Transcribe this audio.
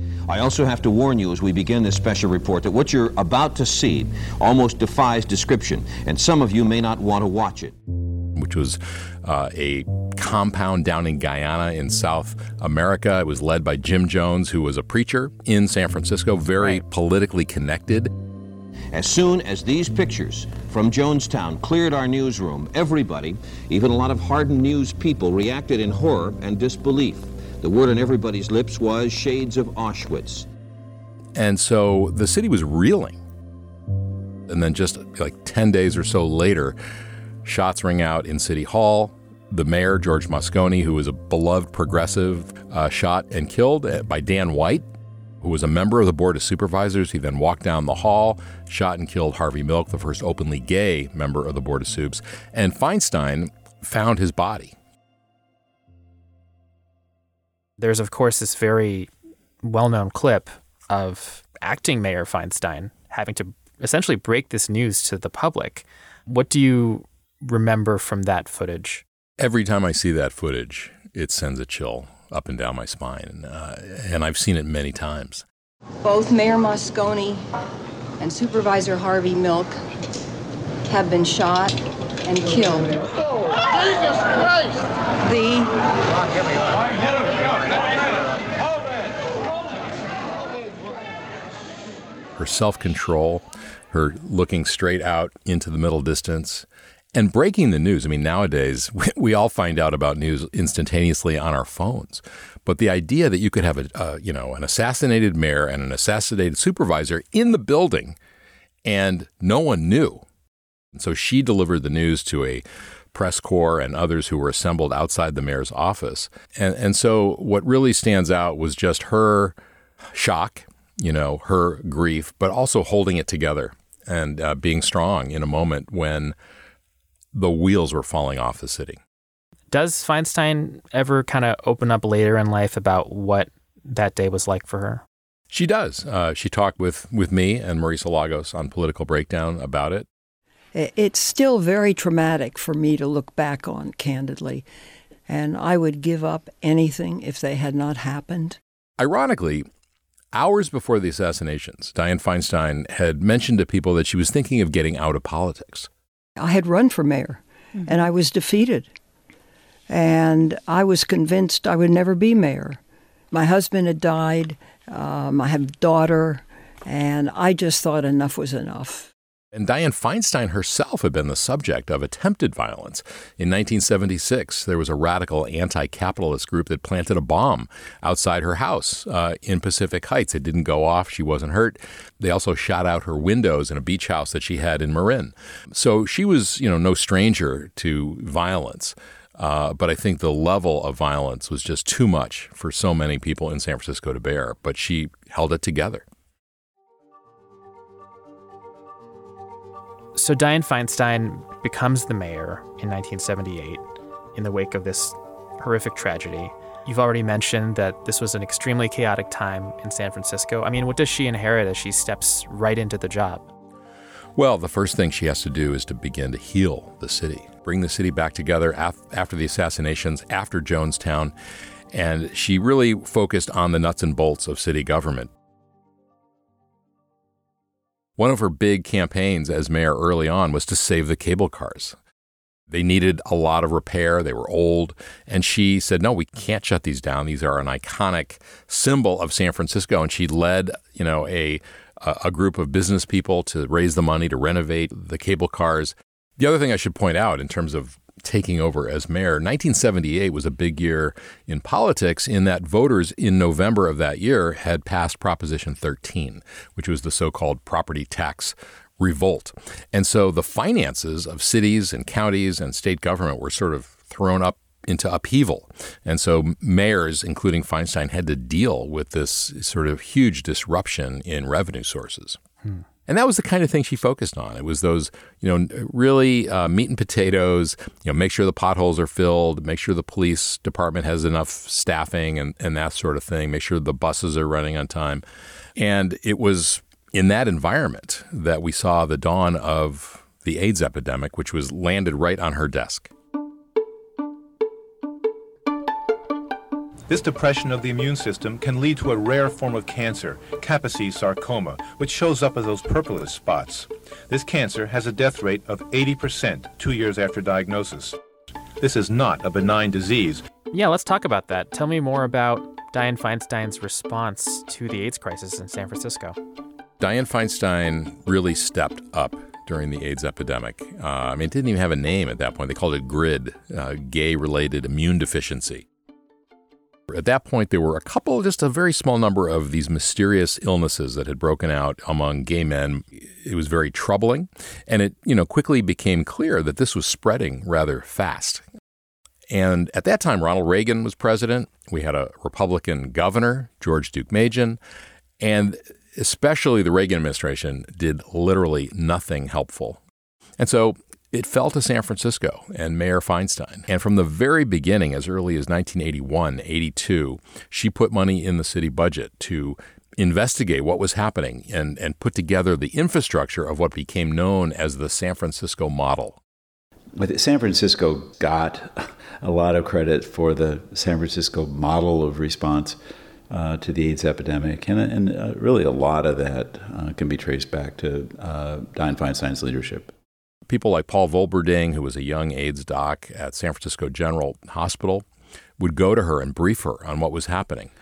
I also have to warn you as we begin this special report that what you're about to see almost defies description, and some of you may not want to watch it. Which was uh, a compound down in Guyana in South America. It was led by Jim Jones, who was a preacher in San Francisco, very politically connected. As soon as these pictures from Jonestown cleared our newsroom, everybody, even a lot of hardened news people, reacted in horror and disbelief. The word on everybody's lips was shades of Auschwitz. And so the city was reeling. And then just like 10 days or so later, shots ring out in City Hall. The mayor, George Moscone, who was a beloved progressive, uh, shot and killed uh, by Dan White, who was a member of the Board of Supervisors. He then walked down the hall, shot and killed Harvey Milk, the first openly gay member of the Board of Supes. And Feinstein found his body. There's, of course, this very well known clip of acting Mayor Feinstein having to essentially break this news to the public. What do you remember from that footage? Every time I see that footage, it sends a chill up and down my spine, uh, and I've seen it many times. Both Mayor Moscone and Supervisor Harvey Milk have been shot and killed Jesus Christ! The her self control, her looking straight out into the middle distance, and breaking the news. I mean, nowadays we, we, all find out about news instantaneously on our phones, but the idea that you could have a, you know an assassinated mayor and an assassinated supervisor in the building, and no one knew, and so she delivered the news to a press corps and others who were assembled outside the mayor's office, and and so what really stands out was just her shock you know, her grief, but also holding it together and uh, being strong in a moment when the wheels were falling off the city. Does Feinstein ever kind of open up later in life about what that day was like for her? She does. Uh, she talked with, with me and Marisa Lagos on Political Breakdown about it. It's still very traumatic for me to look back on, candidly. And I would give up anything if they had not happened. Ironically, Hours before the assassinations, Dianne Feinstein had mentioned to people that she was thinking of getting out of politics. I had run for mayor mm-hmm. and I was defeated. And I was convinced I would never be mayor. My husband had died, um, I have a daughter, and I just thought enough was enough. And Dianne Feinstein herself had been the subject of attempted violence. In 1976, there was a radical anti capitalist group that planted a bomb outside her house uh, in Pacific Heights. It didn't go off, she wasn't hurt. They also shot out her windows in a beach house that she had in Marin. So she was, you know, no stranger to violence. Uh, but I think the level of violence was just too much for so many people in San Francisco to bear. But she held it together. So Dianne Feinstein becomes the mayor in 1978 in the wake of this horrific tragedy. You've already mentioned that this was an extremely chaotic time in San Francisco. I mean, what does she inherit as she steps right into the job? Well, the first thing she has to do is to begin to heal the city, bring the city back together after the assassinations, after Jonestown. And she really focused on the nuts and bolts of city government. One of her big campaigns as mayor early on was to save the cable cars. They needed a lot of repair. They were old. And she said, no, we can't shut these down. These are an iconic symbol of San Francisco. And she led, you know, a, a group of business people to raise the money to renovate the cable cars. The other thing I should point out in terms of taking over as mayor. 1978 was a big year in politics in that voters in November of that year had passed Proposition 13, which was the so called property tax revolt. And so the finances of cities and counties and state government were sort of thrown up into upheaval. And so mayors, including Feinstein, had to deal with this sort of huge disruption in revenue sources. Hmm. And that was the kind of thing she focused on. It was those, you know, really uh, meat and potatoes, you know, make sure the potholes are filled, make sure the police department has enough staffing and, and that sort of thing, make sure the buses are running on time. And it was in that environment that we saw the dawn of the AIDS epidemic, which was landed right on her desk. This depression of the immune system can lead to a rare form of cancer, Kaposi sarcoma, which shows up as those purplish spots. This cancer has a death rate of 80% two years after diagnosis. This is not a benign disease. Yeah, let's talk about that. Tell me more about Dianne Feinstein's response to the AIDS crisis in San Francisco. Dianne Feinstein really stepped up during the AIDS epidemic. Uh, I mean, it didn't even have a name at that point. They called it GRID, uh, gay related immune deficiency. At that point, there were a couple, just a very small number of these mysterious illnesses that had broken out among gay men. It was very troubling, and it, you know, quickly became clear that this was spreading rather fast. And at that time, Ronald Reagan was president. We had a Republican governor, George Deukmejian, and especially the Reagan administration did literally nothing helpful. And so it fell to San Francisco and Mayor Feinstein. And from the very beginning, as early as 1981, 82, she put money in the city budget to investigate what was happening and, and put together the infrastructure of what became known as the San Francisco model. San Francisco got a lot of credit for the San Francisco model of response uh, to the AIDS epidemic, and, and uh, really a lot of that uh, can be traced back to uh, Dianne Feinstein's leadership. People like Paul Volberding, who was a young AIDS doc at San Francisco General Hospital, would go to her and brief her on what was happening.